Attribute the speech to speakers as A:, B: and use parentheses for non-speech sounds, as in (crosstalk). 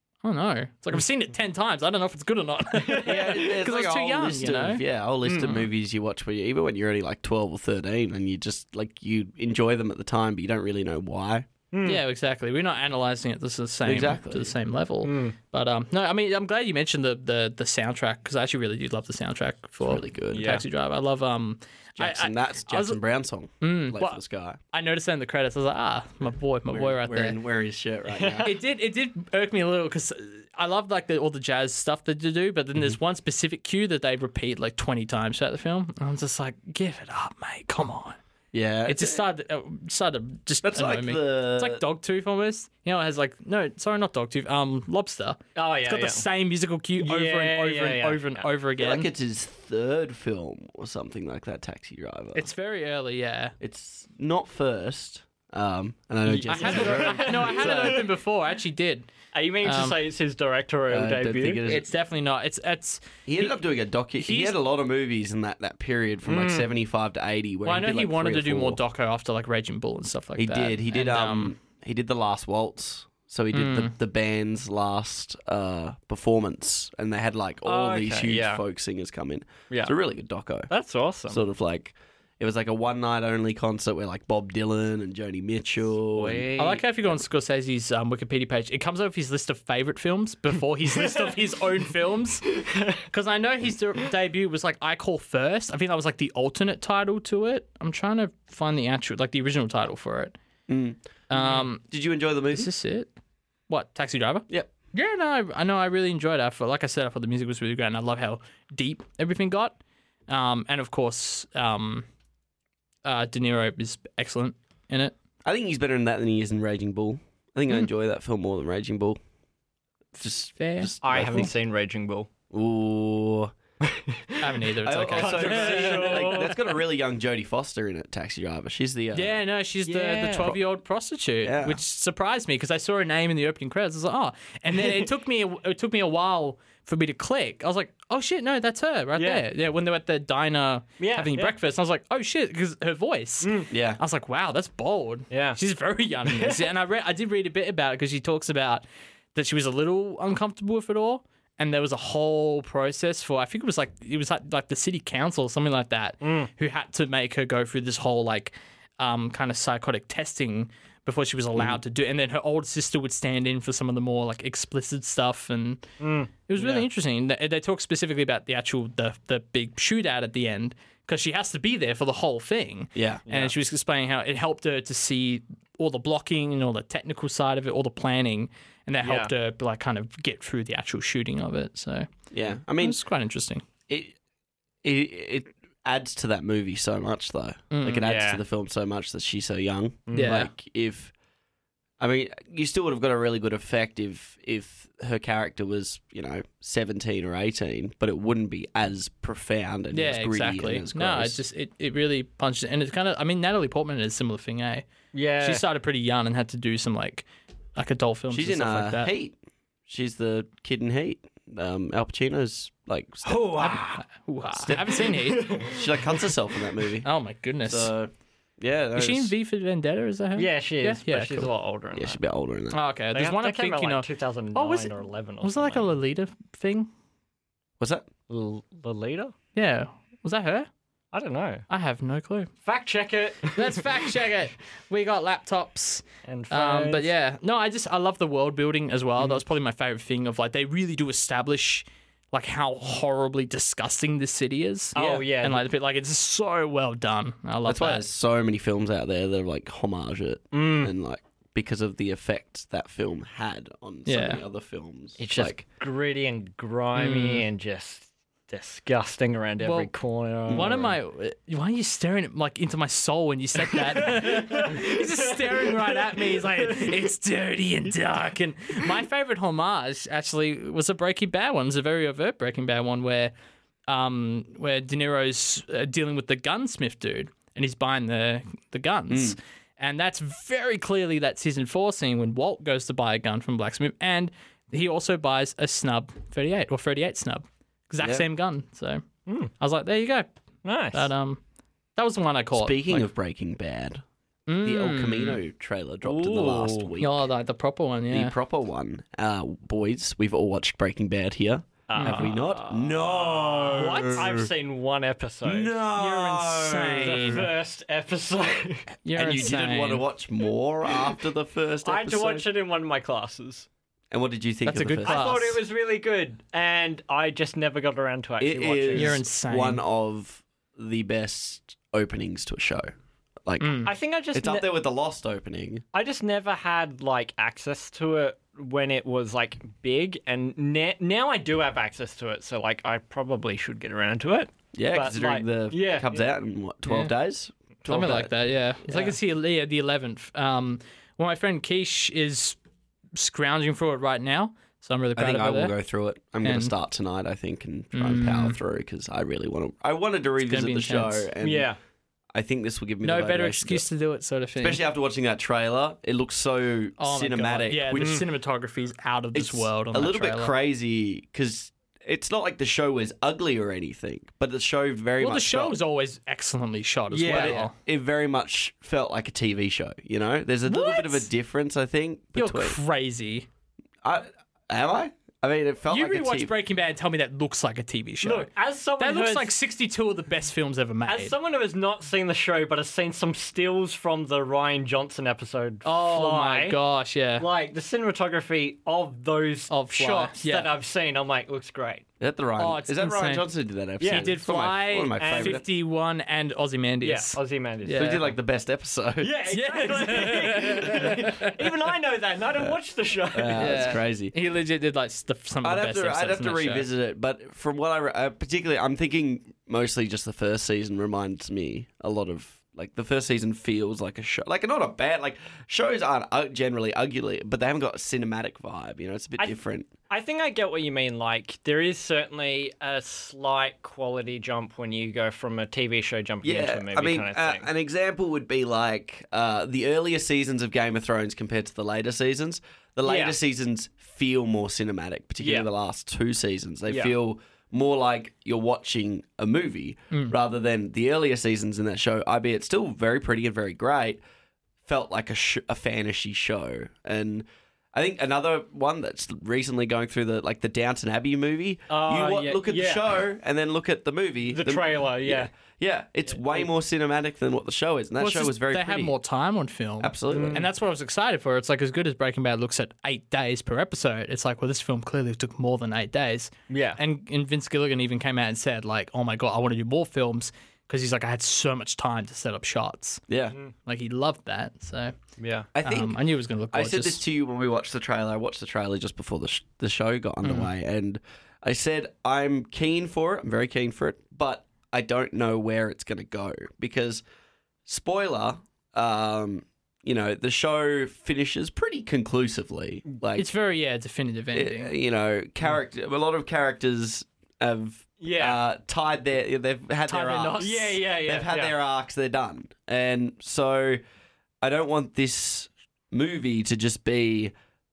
A: I don't know. It's like I've seen it ten times. I don't know if it's good or not.
B: (laughs) Yeah,
A: (laughs) because I was too young. You know. Mm-hmm.
B: Of, yeah, a whole list of movies you watch where you, even when you're only like 12 or 13 and you just like you enjoy them at the time but you don't really know why.
A: Yeah, exactly. We're not analyzing it this is the same
B: Hmm. Exactly. Hmm.
A: to the same level. But um, no, I mean, I'm glad you mentioned the the, the soundtrack because I actually really do love the soundtrack for
B: really good.
C: Yeah.
A: Taxi Driver. I love um, I-
B: Jackson,
A: I,
B: that's
A: I was-
B: Jackson Brown song.
A: Mm,
B: Late
A: well,
B: for the Sky.
A: I noticed that in the credits. I was like, ah, my boy, my boy, right there.
B: Wearing, wearing his shirt
A: (laughs)
B: right now.
A: it did it did irk me a little because I love like the, all the jazz stuff that they do, but then
C: Mm-hmm.
A: there's one specific cue that they repeat like 20 times throughout the film, and I'm just like, give it up, mate. Come on.
B: yeah.
A: It just started uh, started to just
B: that's
A: annoy
B: like
A: me.
B: the.
C: uh,
A: It's like Dogtooth almost. You know, it has like no, sorry, not Dogtooth. Um, Lobster.
C: Oh yeah,
A: It's got
C: yeah.
A: the same musical cue over
C: Yeah,
A: and over
C: yeah,
A: and
C: yeah.
A: over and
C: Yeah.
A: over again.
B: like it's his third film or something like that, Taxi Driver.
A: it's very early, yeah.
B: it's not first. Um, and I know
A: I
B: Jackson
A: had it. o- no, I had
C: (laughs)
A: it open (laughs) before. I actually did.
C: Are Uh, you meaning
A: Um,
C: to say it's his directorial
B: I uh, don't
C: debut?
B: think it is.
A: It's definitely not. It's it's.
B: He ended up doing a docu. He
A: he's- Mm.
B: had a lot of movies in that, that period from like 75 to 80. Where
A: Well, I
B: he
A: know
B: did,
A: he
B: like,
A: wanted
B: three
A: to
B: or
A: do more
B: four.
A: doco after like Raging Bull and stuff like
B: He
A: that.
B: did. He did.
A: And, Mm.
B: um, he did the last waltz. So he did the, the band's last uh, performance, and they had like all
C: Oh,
B: these
C: okay,
B: huge
C: yeah.
B: folk singers come in.
C: Yeah.
B: It's a really good doco.
C: That's awesome.
B: Sort of like it was like a one night only concert where like Bob Dylan and Joni Mitchell. and-
A: I like how if you go on Scorsese's um, Wikipedia page, it comes up with his list of favorite films before his list of his own
B: (laughs)
A: films. Because I know his de- debut was like I Call First. I think that was like the alternate title to it. I'm trying to find the actual, like the original title for it.
B: Mm.
A: Um,
B: did you enjoy the movie?
A: is this it? What Taxi Driver?
B: Yep.
A: Yeah, no, I, I know. I really enjoyed it. I felt, like I said, I thought the music was really great, and I love how deep everything got. Um, and of course, um, uh, De Niro is excellent in it.
B: I think he's better in that than he is in Raging Bull. I
A: Mm.
B: think I enjoy that film more than Raging Bull. Just,
A: Fair.
B: just my
C: I haven't
B: thing.
C: seen Raging Bull.
B: Ooh.
A: I haven't either. It's
B: I
A: okay.
B: also-
C: Controversial.
B: like, that's got a really young Jodie Foster in it, Taxi Driver. She's the uh,
A: (laughs) Yeah, no, she's the
C: Yeah.
A: the twelve year old prostitute,
B: Yeah.
A: which surprised me because I saw her name in the opening credits. I was like, oh, and then it took me a, it took me a while for me to click. I was like, oh shit, no, that's her right
C: Yeah.
A: there. Yeah, when they were at the diner
C: Yeah,
A: having
C: yeah.
A: breakfast, I was like, oh shit, because her voice.
B: yeah.
A: I was like, wow, that's bold.
C: Yeah.
A: she's very young. in this. and I read, I did read a bit about it because she talks about that she was a little uncomfortable with it all, and there was a whole process for. I think it was like it was like, like the city council or something like that, who had to make her go through this whole like um, kind of psychotic testing before she was allowed to do. it. And then her old sister would stand in for some of the more like explicit stuff, and it was really interesting. And They, they talk specifically about the actual the the big shootout at the end. Because she has to be there for the whole thing,
B: Yeah.
A: and she was explaining how it helped her to see all the blocking and all the technical side of it, all the planning, and that
C: Yeah.
A: helped her like kind of get through the actual shooting of it. So
B: Yeah. I mean,
A: it's quite interesting.
B: it it, it adds to that movie so much though.
A: Mm,
B: like it adds
C: Yeah.
B: to the film so much that she's so young.
A: Yeah.
B: Like if I mean, you still would have got a really good effect if if her character was, you know, seventeen or eighteen, but it wouldn't be as profound and as
A: Yeah,
B: gritty
A: exactly.
B: and as
A: No,
B: gross.
A: it's just it, it really punches, and it's kind of. I mean, Natalie Portman did a similar thing, eh?
C: Yeah.
A: She started pretty young and had to do some like like adult films
B: she's
A: and
B: in
A: stuff
B: uh,
A: like that.
B: Heat. She's the kid in Heat. Um, Al Pacino's like step-
C: oh, wow.
A: Ooh-ha. I haven't seen Heat.
B: she like cuts herself in that
A: (laughs)
B: movie.
A: oh my goodness.
B: So yeah, that
A: is she in
B: was-
A: V for Vendetta? Is that her?
C: Yeah, she
A: Yeah,
C: is.
A: yeah,
C: but she's
A: cool.
C: a lot older. Than
B: yeah,
C: that.
B: she's a bit older in that.
A: Oh, okay. There's
C: They-
A: one
C: they
A: I
C: came
A: think
C: out
A: you
C: like
A: know.
C: 2009
A: Oh, was it-
C: or 11 or
A: Was it like a Lolita thing?
B: What's that?
C: L- Lolita?
A: Yeah. Was that her?
C: I don't know.
A: I have no clue.
C: Fact check (laughs) it.
A: Let's fact check it. We got laptops.
C: and
A: Um,
C: phones.
A: but yeah, no, I just I love the world building as well. That was probably my favorite thing. Of like, they really do establish like how horribly disgusting this city is.
C: Oh, yeah.
A: and like the bit like it's so well done. I love
B: That's why
A: that.
B: there's so many films out there that are like homage it
C: Mm.
B: and like because of the effect that film had on so
A: Yeah.
B: many other films.
C: It's just
B: like
C: gritty and grimy and just disgusting around
A: Mm. Well,
C: every corner.
A: One of my, why are you staring like into my soul when you said that? (laughs) He's just staring right at me. He's like, it's dirty and dark. And my favorite homage actually was a Breaking Bad one. It was a very overt Breaking Bad one where, um, where De Niro's uh, dealing with the gunsmith dude and he's buying the the guns. And that's very clearly that season four scene when Walt goes to buy a gun from Blacksmith, and he also buys a snub thirty eight or thirty eight snub, exact
B: Yeah.
A: same gun. So I was like, there you go.
C: nice.
A: That um, that was the one I caught.
B: speaking
A: Like, Mm.
B: of Breaking Bad, the El Camino trailer dropped in the last
C: Ooh.
B: week.
A: oh, like the proper one, yeah.
B: The proper one. Uh, boys, we've all watched Breaking Bad here.
A: uh,
B: Have we not? No.
C: what? I've seen one episode.
A: You're
C: The
A: insane.
C: first
B: (laughs)
C: episode.
A: You're
B: And you
A: insane.
B: didn't want to watch more after the first episode.
C: I had to watch it in one of my classes.
B: And what did you think
A: That's
B: of
A: a
B: the
A: good
B: first
A: class.
C: I thought it was really good, and I just never got around
B: It
C: to actually watching
B: is
A: You're insane.
B: one of the best openings to a show. Like
C: I think I just
B: it's
C: ne-
B: up there with the Lost opening.
C: I just never had like access to it when it was like big, and na- now I do have access to it. So like I probably should get around to it.
B: Yeah,
C: But,
B: considering the
C: like, yeah,
B: comes
C: yeah.
B: out in what twelve days. 12
A: Something like
B: days.
A: that, yeah. It's like it's the yeah, the eleventh. Um, well, my friend Keish is scrounging for it right now, so I'm really
B: I
A: proud
B: think
A: of her
B: I will
A: there.
B: go through it. I'm going
A: And-
B: to
A: Mm.
B: start tonight, I think, and try and power through because I really want to. I wanted to
A: gonna
B: revisit
A: be
B: the show,
A: intense.
B: and
C: yeah,
B: I think this will give me the
A: No better
B: motivation to-
A: excuse to do it, sort of thing.
B: Especially after watching that trailer, it looks so
A: Oh my God.
B: cinematic.
A: Yeah,
B: which
A: the cinematography is out of this
B: It's
A: world. On
B: a
A: that
B: little bit
A: trailer.
B: crazy because it's not like the show was ugly or anything, but the show very
A: Well, the
B: much
A: show
B: felt,
A: is always excellently shot as
C: Yeah.
A: well.
B: it very much felt like a TV show. You know, there's a little bit of a
A: What?
B: difference, I think.
A: You're
B: Between
A: crazy.
B: I, am I? I mean, it felt
A: You
B: like a
A: rewatch
B: TV
A: Breaking Bad and tell me that looks like a TV show.
C: look as someone
A: that
C: who
A: looks
C: has-
A: like 62 of the best films ever made.
C: As someone who has not seen the show but has seen some stills from the Ryan Johnson episode,
A: Oh
C: Fly,
A: my gosh, yeah.
C: Like the cinematography of those
A: Of Fly,
C: shots
A: yeah.
C: that I've seen, I'm like, looks great.
B: Is that the Ryan?
A: Oh, it's
B: is that Ryan
A: insane.
B: Johnson who did that episode?
C: Yeah, he
A: did
B: It's one of my-
A: Fly
B: One of my,
A: and
B: favorite.
A: 51 and
C: Yeah,
A: Ozymandias.
C: Ozymandias.
A: Yeah.
B: We did like the best episode. (laughs)
C: yeah,
A: Yeah,
C: exactly. (laughs) Even I know that, and I don't watch the show.
B: Wow,
A: Yeah.
B: that's Uh, crazy.
A: He legit did like stuff, some of
B: I'd
A: the
B: have
A: best
B: to, I'd
A: episodes
B: have
A: in
B: to
A: that show.
B: revisit it, but from what I re- uh, particularly, I'm thinking mostly just the first season reminds me a lot of like the first season feels like a show, like not a bad like shows aren't uh, generally ugly, but they haven't got a cinematic vibe. You know, it's a bit
C: I-
B: different.
C: I think I get what you mean. Like, there is certainly a slight quality jump when you go from a TV show jumping into
B: Yeah,
C: a movie
B: I mean,
C: kind of
B: uh,
C: thing.
B: an example would be like uh, the earlier seasons of Game of Thrones compared to the later seasons. The later
C: Yeah.
B: seasons feel more cinematic, particularly
C: Yeah.
B: the last two seasons. They
C: Yeah.
B: feel more like you're watching a movie
C: Mm.
B: rather than the earlier seasons in that show. I be it's still very pretty and very great. Felt like a sh- a fantasy show, and I think another one that's recently going through the like the Downton Abbey movie.
C: Oh,
B: you wa-
C: yeah,
B: look at
C: yeah.
B: the show and then look at the movie.
C: the trailer, yeah.
B: Yeah, it's way more cinematic than what the show is, and that
A: Well, it's
B: show
A: just
B: was very
A: They
B: pretty.
A: had more Mm. time on film.
B: Absolutely.
A: And that's what I was excited for. It's like as good as Breaking Bad looks at eight days per episode. It's like, well, this film clearly took more than eight days.
C: Yeah.
A: And and Vince Gilligan even came out and said, like, oh my god, I want to do more films because he's like, I had so much time to set up shots.
B: Yeah,
A: Like he loved that. So
C: Yeah.
B: I think
A: Mm. um, I knew it was going to look.
B: I
A: Gorgeous.
B: said this to you when we watched the trailer. I watched the trailer just before the sh- the show got
A: Mm.
B: underway, and I said I'm keen for it. I'm very keen for it, but I don't know where it's going to go because spoiler. Um, you know, the show finishes pretty conclusively. Like eh, uh,
A: It's very yeah, definitive ending.
B: you know, character. A lot of characters have
C: Yeah.
B: uh, tied their they've had their
A: Tied their
B: arcs.
A: knots.
C: Yeah, yeah, yeah.
B: they've had
C: yeah.
B: their arcs. They're done, and so I don't want this movie to just be